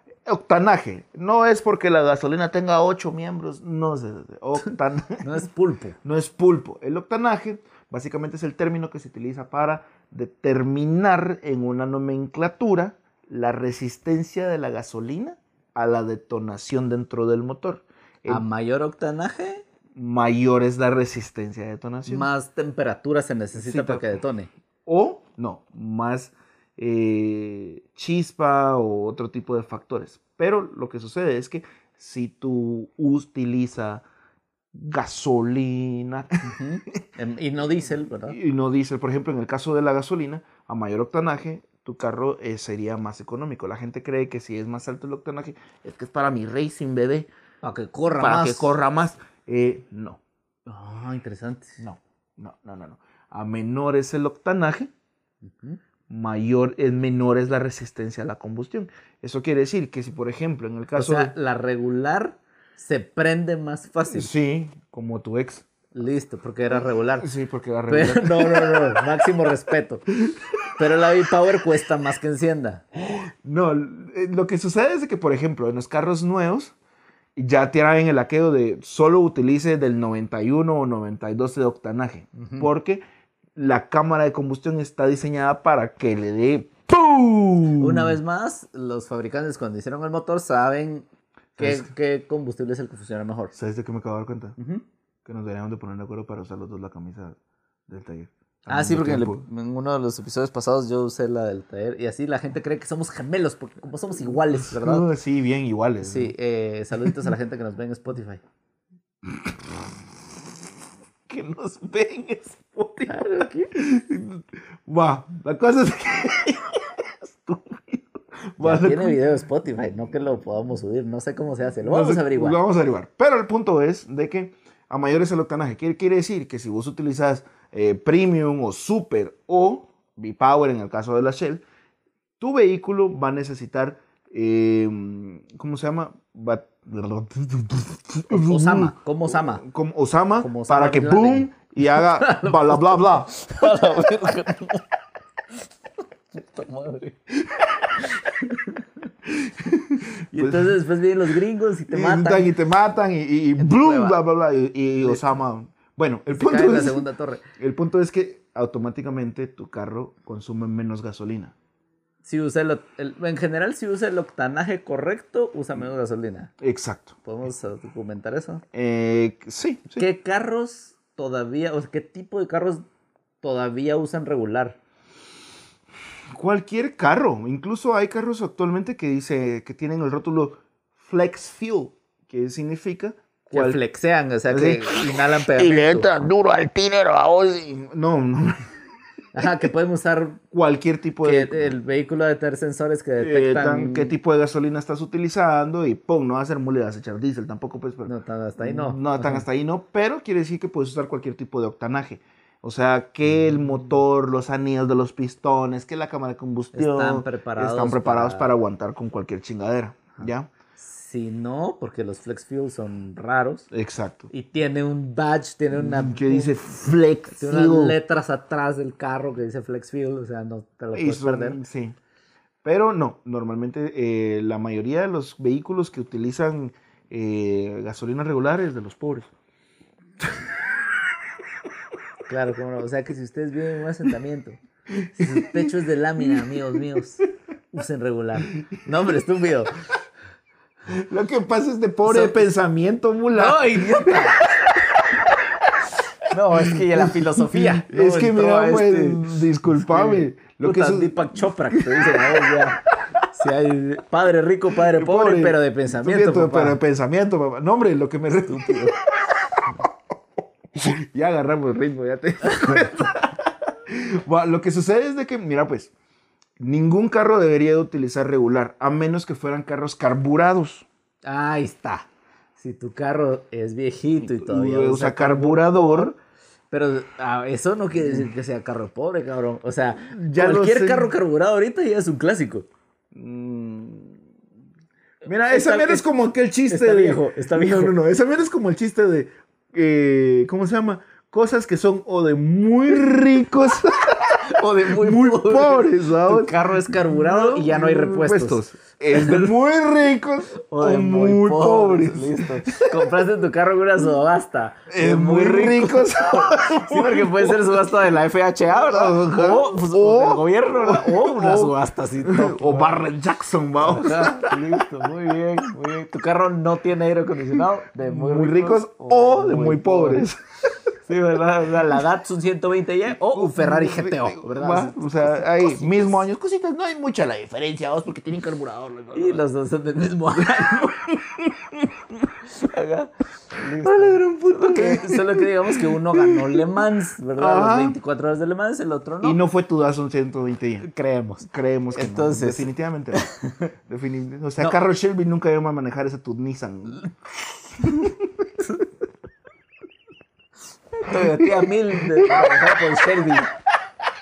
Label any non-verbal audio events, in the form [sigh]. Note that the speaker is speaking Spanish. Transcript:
Octanaje. No es porque la gasolina tenga ocho miembros. No sé. Octanaje. [laughs] No es pulpo. no es pulpo. El octanaje básicamente es el término que se utiliza para determinar en una nomenclatura la resistencia de la gasolina a la detonación dentro del motor. El A mayor octanaje, mayor es la resistencia de detonación. más temperatura se necesita Necesita- para que [laughs] detone. o no, más eh, chispa o otro tipo de factores. Pero lo que sucede es que si tú utiliza gasolina Ujú. Em, Y no diésel, ¿verdad? y no diésel, por ejemplo, en el caso de la gasolina, a mayor octanaje, tu carro eh, sería más económico. La gente cree que si es más alto el octanaje, es que es para mi racing, bebé, Para que corra para más. que corra más. Eh, no, Ah, interesante. no, no, no, no, no. A menor es el octanaje, mayor, es menor es la resistencia a la combustión. Eso quiere decir que si, por ejemplo, en el O caso sea, la regular se prende más de... fácil. Sí, como tu ex. Listo, porque era regular. Sí, porque la [laughs] Pero, no, no, no, máximo respeto. Pero la V-Power cuesta más que encienda. No, eh, lo que sucede es que, por ejemplo, en los carros nuevos ya traen el aqueo de solo utilice del 91 o 92 de octanaje, porque la cámara de combustión está diseñada para que le dé ¡pum! Una vez más, los fabricantes cuando hicieron el motor saben qué, qué combustible es el que funciona mejor. ¿Sabes de qué me acabo de dar cuenta? Ujú. Que nos deberíamos de poner de acuerdo para usar los dos la camisa del taller. al Ah, sí, mismo porque le- tiempo. en uno de los episodios pasados yo usé la del taller y así la gente cree que somos gemelos, porque como somos iguales, ¿verdad? Ah, sí, bien iguales. ¿no? Sí, eh, saluditos a la gente que nos ve en Spotify. que nos ven Spotify. Va, la cosa es que. [laughs] Estúpido. Va, Ya la tiene co- video de Spotify, no que lo podamos subir, no sé cómo se hace, lo vamos no sé, a averiguar. Lo vamos a averiguar. Pero el punto es de que a mayores el octanaje. Quiere, quiere decir que si vos utilizas eh, Premium o Super o B-Power en el caso de la Shell, tu vehículo va a necesitar eh, ¿cómo se llama? Bat- Osama, como Osama. [laughs] Como Osama, Como Osama para que Bin Laden. boom y [laughs] haga bla bla bla. Puta madre. y entonces después vienen los gringos y te Y matan. y te matan y, y- y boom, cueva. bla bla bla. Y, y Osama. Bueno, el Se punto, cae en la es, segunda torre. el punto es que automáticamente tu carro consume menos gasolina. Si usa el, oct- el- en general, si usa el octanaje correcto, usa menos gasolina. Exacto. ¿Podemos eh, documentar eso? Eh, sí, sí. ¿Qué carros todavía, o sea, qué tipo de carros todavía usan regular? Cualquier carro. Incluso hay carros actualmente que dice que tienen el rótulo flex fuel, que significa Que cual- flexean, o sea, que inhalan Y le pegamento. entran duro al tiner a hoy. No, no. [laughs] Ajá, que pueden usar Cualquier tipo que de. el vehículo de tener sensores que eh, detectan. tan- qué tipo de gasolina estás utilizando y pum, no va a ser mole, vas a echar diésel tampoco pues pero- No, tan- hasta ahí no. tan Ajá. hasta ahí no, pero quiere decir que puedes usar cualquier tipo de octanaje. O sea, que Mm. el motor, los anillos de los pistones, que la cámara de combustión Están preparados están preparados para... para aguantar con cualquier chingadera, ¿ya? Si no, porque los flex fuel son raros. Exacto. Y tiene un badge, tiene una. Mm, Que dice Tiene unas flexible. letras atrás del carro que dice flex fuel, o sea, no te lo Y puedes son- perder. Sí. Pero no, normalmente eh, la mayoría de los vehículos que utilizan eh, gasolina regular es de los pobres. Claro, cómo no. O sea, que si ustedes viven en un asentamiento, si su techo es de lámina, amigos míos, usen regular. No, hombre, estúpido. Lo que pasa es de pobre Son- pensamiento, mula. ¡No, idiota! No, es que [laughs] ya la filosofía. ¿no? es que Entró mira, a güey, este- disculpame. Lo que Puta, su- Deepak Chopra, que te dicen a vos, ya. Si hay padre rico, [laughs] padre pobre, pero de pensamiento, Estúpido, papá. Pero de pensamiento, papá. No, hombre, lo que me... [laughs] ya agarramos el ritmo, ya te... [laughs] Bueno, lo que sucede es de que, mira, pues, ningún carro debería de utilizar regular, a menos que fueran carros carburados. Ahí está. Si tu carro es viejito y todavía usa, usa... carburador. Pero ah, eso no quiere decir que sea carro pobre, cabrón. O sea, Ya lo cualquier sé. carro carburado ahorita ya es un clásico. Mira, esa Está- mierda es como aquel chiste está de. viejo, está viejo. No, no, no. Esa mierda es como el chiste de. eh, ¿Cómo se llama? Cosas que son o de muy [laughs] ricos O [laughs] de o muy, muy pobre. pobres, Tu ¿sabes? carro es carburado y ya no hay repuestos. Es de muy ricos o de muy, pobres. Listo. Compraste tu carro en una subasta. Es muy ricos. [laughs] Sí, porque puede ser subasta de la FHA, ¿verdad? Ajá. O, pues, O- del gobierno, ¿verdad? O una o- subasta así. [laughs] top. o Barrett Jackson, vamos. Ajá, Listo, muy bien, muy bien. Tu carro no tiene aire acondicionado, de muy, Muy ricos o de muy pobres. Sí, ¿verdad? O sea, la Datsun 120Y o un [laughs] Ferrari GTO, Va, ¿verdad? O sea, ahí, mismo años, cositas, no hay mucha la diferencia, vos, porque tienen carburador. bla, bla, bla. Y los dos son del mismo [laughs] año. Ajá, listo. Que- Solo que digamos que uno ganó Le Mans, ¿verdad? Ajá. Las 24 horas de Le Mans, el otro no. Y no fue tu Datsun 120 y creemos. Creemos que no, Entonces- definitivamente [laughs] no. Defini- O sea, No. Carlos Shelby nunca iba a manejar esa tu Nissan. Toyota 1000 de manejar por Shelby.